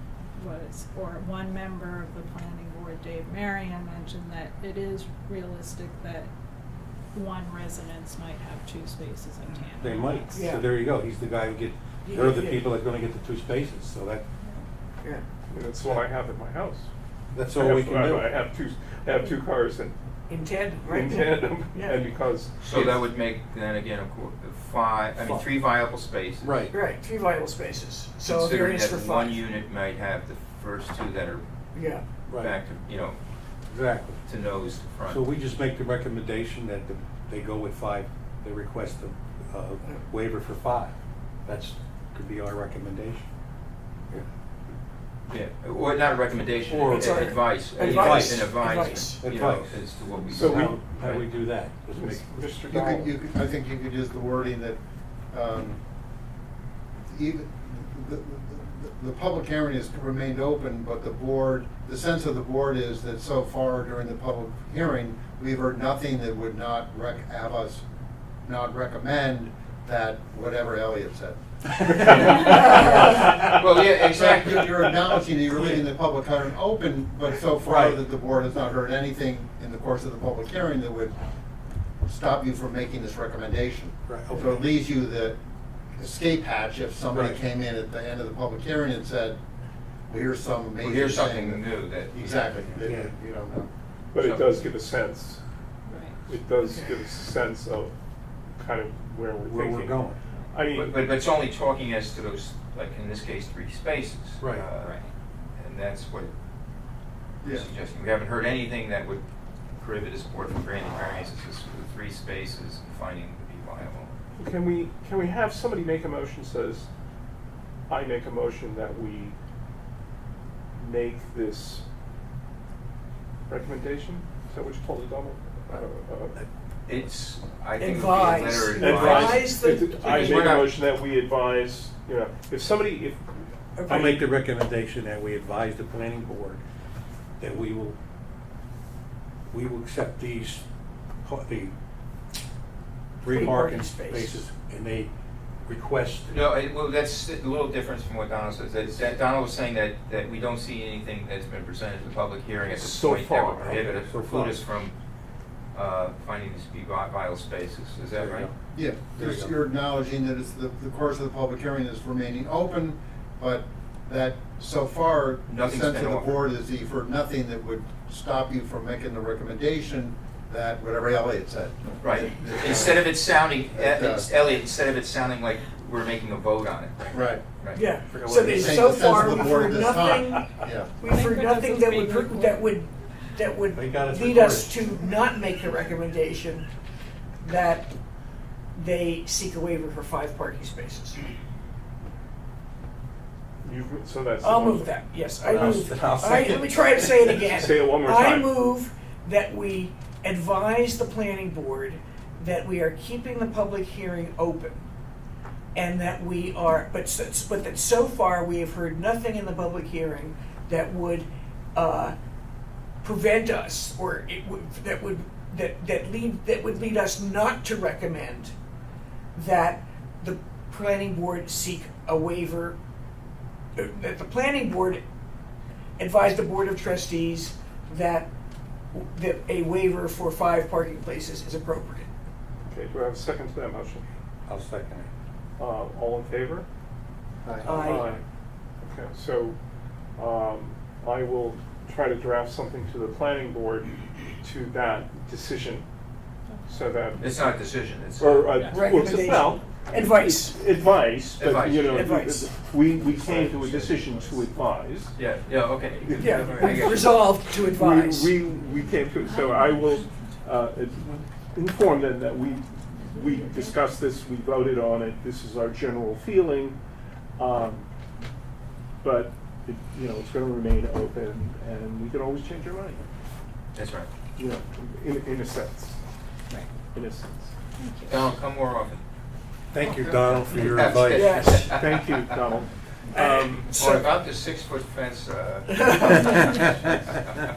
was, or one member of the planning board, Dave Marion, mentioned that it is realistic that one residence might have two spaces in tandem. They might, Yeah. so there you go, he's the guy who get, they're the Yeah. people that are gonna get the two spaces, so that, Yeah. That's what I have at my house. that's I all have- we can I- do. I have two, I have two cars in, In tandem, right? in tandem, and because. So that would make then again, of course, five, I mean, Fi- three viable spaces. Right, Right, three vital spaces. So a Considering variance that for one five. unit might have the first two that are Yeah, right, back to, you know, exactly. to nose to front. So we just make the recommendation that the- they go with five, they request a uh, waiver for five. That's, could be our recommendation. Yeah, or not a recommendation, Or- it's Sorry. advice. uh, Advice. An Advice. advisement, you know, Advice. as to what we. So we- How how we do that? Just make- Mr. You could, you Dahl, could, I think you could use the wording that, um, even, the, the, the- the public hearing has remained open, but the board, the sense of the board is that so far during the public hearing, we've heard nothing that would not rec, have us not recommend that whatever Elliot said. Well, yeah, In fact, exactly. you're- You're acknowledging that you're leaving the public hearing open, but so far Right. that the board has not heard anything in the course of the public hearing that would stop you from making this recommendation. Right, So it okay. leaves you the escape hatch if somebody Right. came in at the end of the public hearing and said, well, here's some Well, major here's thing something that-" new that. Exactly, that Yeah. you don't know. But it does give a sense, Right. it does give us a sense of kind of where we're thinking. Where we're going. I But, mean, but but it's only talking as to those, like in this case, three spaces. Right. Uh, And that's what we're Yeah. suggesting. We haven't heard anything that would prohibit this board from granting variances just for the three spaces and finding them to be viable. can we, can we have somebody make a motion says, I make a motion that we make this recommendation? Is that what you call it, Donald? Uh, I don't know. It's, I think it would be a Advise. letter advice. Advise Advise, the- I make We're a not- motion that we advise, you know, if somebody, if. Okay. I'll make the recommendation that we advise the planning board that we will, we will accept these, pa- the three Three parking parking space. spaces and they request. No, it, well, that's a little different from what Donald says. That, that Donald was saying that, that we don't see anything that's been presented to the public hearing at this So point that far, would prohibit okay, us, so preclude far. us from, uh, finding this to be vi- vital spaces. Is There that you right? go. Yeah, There you just- go. you're acknowledging that it's, the, the course of the public hearing is remaining open, but that so far, the Nothing's sense of been the offered. board is you've heard nothing that would stop you from making the recommendation that whatever Elliot said. Right. That- that- Instead of it sounding, That, uh, it's- Elliot, instead of it sounding like we're making a vote on it. Right. Right. yeah. Forgot So what they- it is. Saying so the sense far of the we've board heard at this time. nothing. Yeah. We've heard Because nothing it's that being would, pr- recorded. that would, that would They got it lead us to recorded. not make the recommendation that they seek a waiver for five parking spaces. You've, so that's. the I'll motion. move that, yes, I And I'll- move. and I'll All right, let second. me try to say it again. Say it one more I time. move that we advise the planning board that we are keeping the public hearing open. And that we are, but, s- but that so far, we have heard nothing in the public hearing that would, uh, prevent us, or it would, that would, that, that lead, that would lead us not to recommend that the planning board seek a waiver, uh, that the planning board advise the board of trustees that, that a waiver for five parking places is appropriate. Okay, do I have a second to that motion? I'll second it. Uh, all in favor? Aye. Okay, so, um, I will try to draft something to the planning board to that decision, so that, It's not a decision, it's. or, uh, Yeah. well, it's- well, Recommendation. Advice. advice, but, Advice. you know, Advice. we, we came to a decision to advise. Yeah, yeah, okay. Yeah, All right, I get you. resolved to advise. We, we, we came to, so I will, uh, inform them that we, we discussed this, we voted on it, this is our general feeling. Um, but, it, you know, it's gonna remain open and we can always change our mind, That's right. you know, in, in a sense, Right. in a sense. Donald, come more often. Thank you, Donald, for your advice. Yes. Thank you, Donald. Um, Or So, about the six-foot fence, uh. Yes.